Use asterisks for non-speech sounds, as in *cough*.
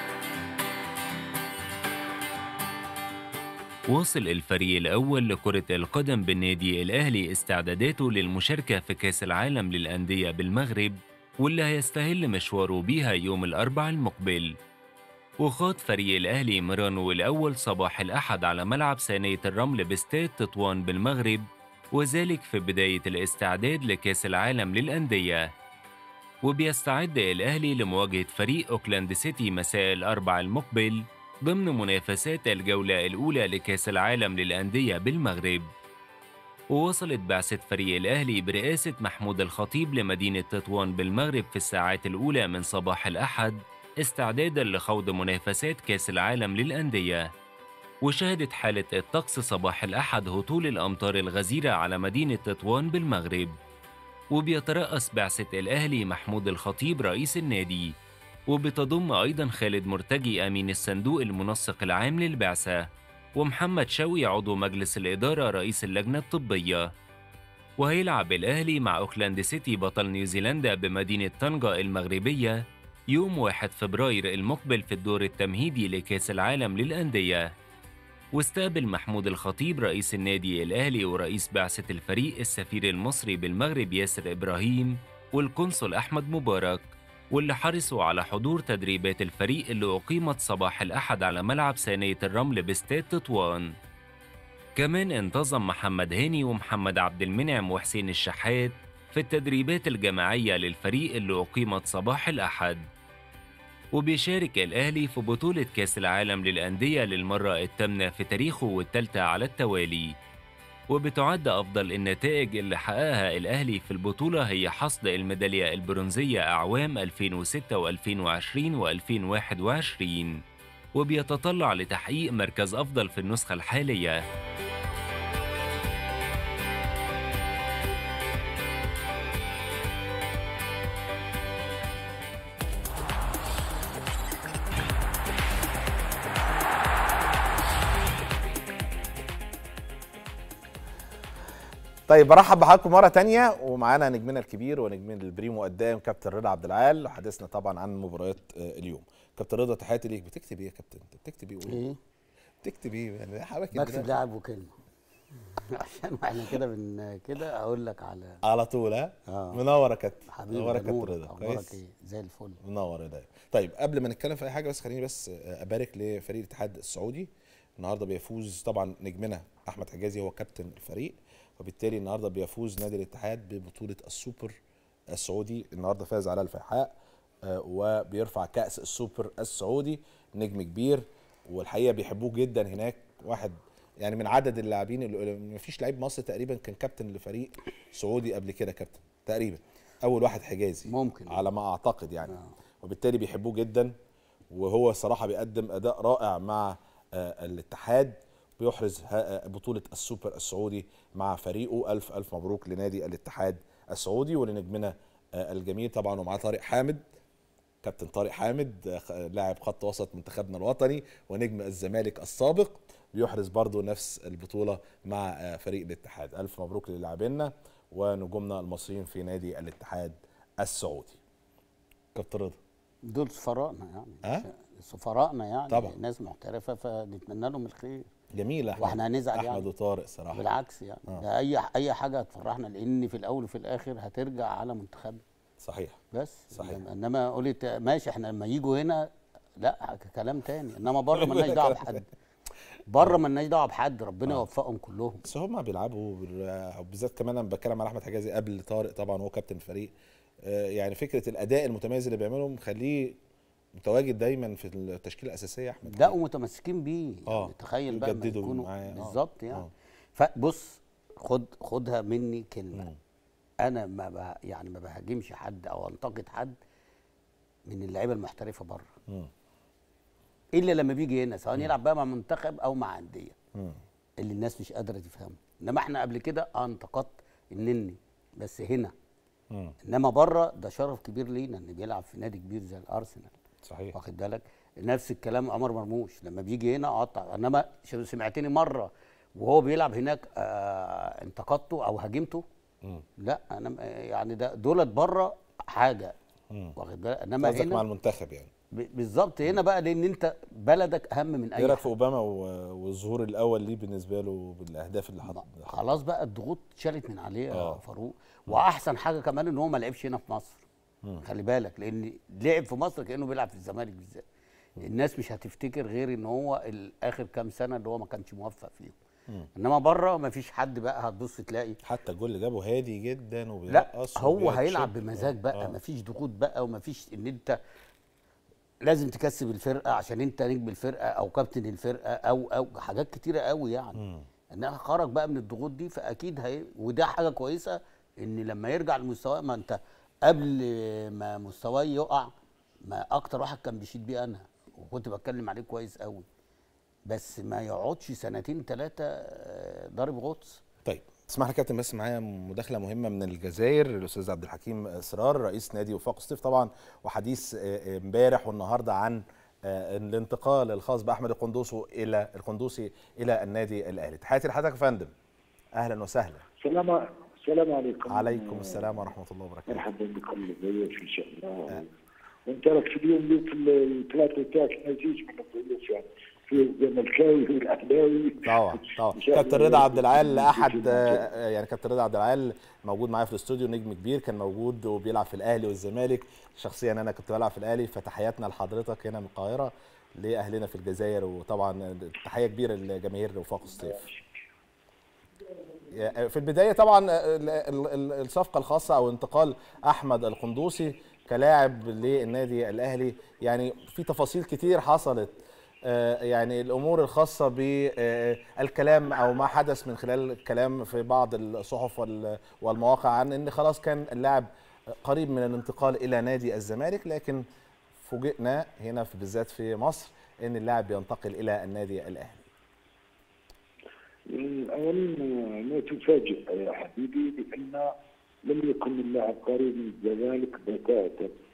واصل الفريق الأول لكرة القدم بالنادي الأهلي استعداداته للمشاركة في كأس العالم للأندية بالمغرب واللي هيستهل مشواره بيها يوم الأربع المقبل. وخاض فريق الأهلي مرانه الأول صباح الأحد على ملعب ثانية الرمل باستاد تطوان بالمغرب وذلك في بداية الاستعداد لكأس العالم للأندية. وبيستعد الأهلي لمواجهة فريق أوكلاند سيتي مساء الأربع المقبل ضمن منافسات الجولة الأولى لكأس العالم للأندية بالمغرب. ووصلت بعثة فريق الأهلي برئاسة محمود الخطيب لمدينة تطوان بالمغرب في الساعات الأولى من صباح الأحد استعدادا لخوض منافسات كأس العالم للأندية. وشهدت حالة الطقس صباح الأحد هطول الأمطار الغزيرة على مدينة تطوان بالمغرب. وبيترأس بعثة الأهلي محمود الخطيب رئيس النادي. وبتضم أيضا خالد مرتجي أمين الصندوق المنسق العام للبعثة ومحمد شوقي عضو مجلس الإدارة رئيس اللجنة الطبية. وهيلعب الأهلي مع أوكلاند سيتي بطل نيوزيلندا بمدينة طنجة المغربية يوم 1 فبراير المقبل في الدور التمهيدي لكأس العالم للأندية. واستقبل محمود الخطيب رئيس النادي الأهلي ورئيس بعثة الفريق السفير المصري بالمغرب ياسر إبراهيم والقنصل أحمد مبارك. واللي حرصوا على حضور تدريبات الفريق اللي أقيمت صباح الأحد على ملعب ثانية الرمل باستاد تطوان. كمان انتظم محمد هاني ومحمد عبد المنعم وحسين الشحات في التدريبات الجماعية للفريق اللي أقيمت صباح الأحد. وبيشارك الأهلي في بطولة كأس العالم للأندية للمرة الثامنة في تاريخه والثالثة على التوالي. وبتعد أفضل النتائج اللي حققها الأهلي في البطولة هي حصد الميدالية البرونزية أعوام 2006 و2020 و2021 وبيتطلع لتحقيق مركز أفضل في النسخة الحالية. طيب برحب بحضراتكم مرة تانية ومعانا نجمنا الكبير ونجمنا البريمو قدام كابتن رضا عبد العال وحديثنا طبعا عن مباريات آه، اليوم. كابتن رضا تحياتي ليك. بتكتب إيه يا كابتن؟ أنت بتكتب إيه؟ إيه؟ بتكتب إيه؟ يعني حضرتك بكتب. لاعب وكلمة. *laughs* عشان إحنا كده بن كده أقول لك على على طول ها؟ آه. منور يا كابتن. حبيبي منور يا كابتن رضا. كويس؟ إيه؟ زي الفل. منور يا دايما طيب قبل ما نتكلم في أي حاجة بس خليني بس أبارك لفريق الاتحاد السعودي. النهارده بيفوز طبعا نجمنا أحمد حجازي هو كابتن الفريق. وبالتالي النهارده بيفوز نادي الاتحاد ببطولة السوبر السعودي. النهارده فاز على الفيحاء آه، وبيرفع كأس السوبر السعودي. نجم كبير والحقيقة بيحبوه جدا هناك. واحد يعني من عدد اللاعبين اللي ما فيش لعيب مصري تقريبا كان كابتن لفريق سعودي قبل كده كابتن تقريبا. أول واحد حجازي. ممكن. على ما أعتقد يعني. آه. وبالتالي بيحبوه جدا وهو صراحة بيقدم أداء رائع مع آه، الاتحاد. بيحرز بطولة السوبر السعودي مع فريقه. ألف ألف مبروك لنادي الاتحاد السعودي ولنجمنا آه، الجميل طبعا. ومعاه طارق حامد كابتن طارق حامد لاعب خط وسط منتخبنا الوطني ونجم الزمالك السابق. بيحرز برضو نفس البطولة مع آه، فريق الاتحاد. ألف مبروك للاعبينا ونجومنا المصريين في نادي الاتحاد السعودي. كابتن رضا. دول سفراءنا يعني ها؟ سفراءنا يعني طبعا. ناس محترفة فنتمنى لهم الخير. جميل أحمد. وإحنا هنزعل أحمد يعني؟ وطارق صراحة. بالعكس يعني. آه. ده أي أي حاجة هتفرحنا لأن في الأول وفي الآخر هترجع على منتخبنا صحيح. بس. صحيح. انما قلت ماشي إحنا لما يجوا هنا لا كلام تاني. إنما بره مالناش دعوة بحد. بره مالناش دعوة بحد ربنا يوفقهم كلهم. بس هم بيلعبوا بال- بالذات كمان أنا بتكلم على أحمد حجازي قبل طارق طبعا هو كابتن الفريق. آه، يعني فكرة الأداء المتميز اللي بيعمله مخليه متواجد دايما في التشكيلة الأساسية يا أحمد لا ومتمسكين بيه آه. يعني تخيل بقى يجددوا يكونوا آه. بالظبط يعني آه. فبص خد خدها مني كلمة أنا ما ب... يعني ما بهاجمش حد أو أنتقد حد من اللعيبة المحترفة بره مم. إلا لما بيجي هنا سواء يلعب بقى مع منتخب أو مع أندية مم. اللي الناس مش قادرة تفهمه إنما إحنا قبل كده آه انتقدت النني بس هنا مم. إنما بره ده شرف كبير لينا إن بيلعب في نادي كبير زي الأرسنال صحيح. واخد بالك؟ نفس الكلام عمر مرموش لما بيجي هنا أقطع. إنما سمعتني مرة وهو بيلعب هناك آه انتقدته أو هاجمته. لا أنا يعني ده دولت بره حاجة. واخد بالك؟ إنما قصدك مع هنا المنتخب يعني. بالظبط. هنا بقى لأن أنت بلدك أهم من إيه اي رأيك في أوباما والظهور الأول ليه بالنسبة له بالأهداف اللي حط خلاص بقى الضغوط اتشالت من عليه يا آه. فاروق. وأحسن حاجة كمان إن هو ما لعبش هنا في مصر. خلي بالك لأن لعب في مصر كأنه بيلعب في الزمالك بالذات. الناس مش هتفتكر غير إن هو الآخر كام سنة اللي هو ما كانش موفق فيهم. إنما بره ما فيش حد بقى هتبص تلاقي. حتى الجول اللي جابه هادي جدا لا وبيرقص هو وبيشوط. هيلعب بمزاج بقى آه. مفيش ضغوط بقى ومفيش إن أنت لازم تكسب الفرقة عشان أنت نجم الفرقة أو كابتن الفرقة أو أو حاجات كتيرة قوي يعني. انها خرج بقى من الضغوط دي فأكيد هي وده حاجة كويسة إن لما يرجع لمستواه ما أنت قبل ما مستواه يقع ما أكتر واحد كان بيشيد بيه أنا وكنت بتكلم عليه كويس قوي بس ما يقعدش سنتين ثلاثة ضارب غطس طيب اسمح لي كابتن بس معايا مداخلة مهمة من الجزائر الاستاذ عبد الحكيم اسرار رئيس نادي وفاق سطيف طبعا وحديث آه، آه، امبارح والنهاردة عن آه، الانتقال الخاص بأحمد القندوسي إلى القندوسي إلى النادي الأهلي. تحياتي لحضرتك يا فندم. أهلا وسهلا. السلام السلام عليكم. عليكم السلام ورحمة الله وبركاته. مرحبا بكم ضيوف ان شاء الله. وانت راك في اليوم اللي في الثلاثه تاعك نزيج من الضيوف يعني في الزملكاوي والاهلاوي طبعا *laughs* طبعا. كابتن رضا عبد العال أحد في آه، يعني كابتن رضا عبد العال موجود معايا في الاستوديو نجم كبير كان موجود وبيلعب في الأهلي والزمالك. شخصيا أنا كنت بلعب في الأهلي فتحياتنا لحضرتك هنا من القاهرة لأهلنا في الجزائر. وطبعا تحية كبيرة لجماهير وفاق الصيف. في البداية طبعا ال- ال- ال- الصفقة الخاصة أو انتقال أحمد القندوسي كلاعب للنادي الأهلي. يعني في تفاصيل كتير حصلت آه، يعني الأمور الخاصة بالكلام أو ما حدث من خلال الكلام في بعض الصحف وال- والمواقع عن إن خلاص كان اللاعب قريب من الانتقال إلى نادي الزمالك. لكن فوجئنا هنا في بالذات في مصر إن اللاعب بينتقل إلى النادي الأهلي. اولا لا تفاجئ يا حبيبي بأن لم يكن اللاعب قريب من الزمالك بتاتا.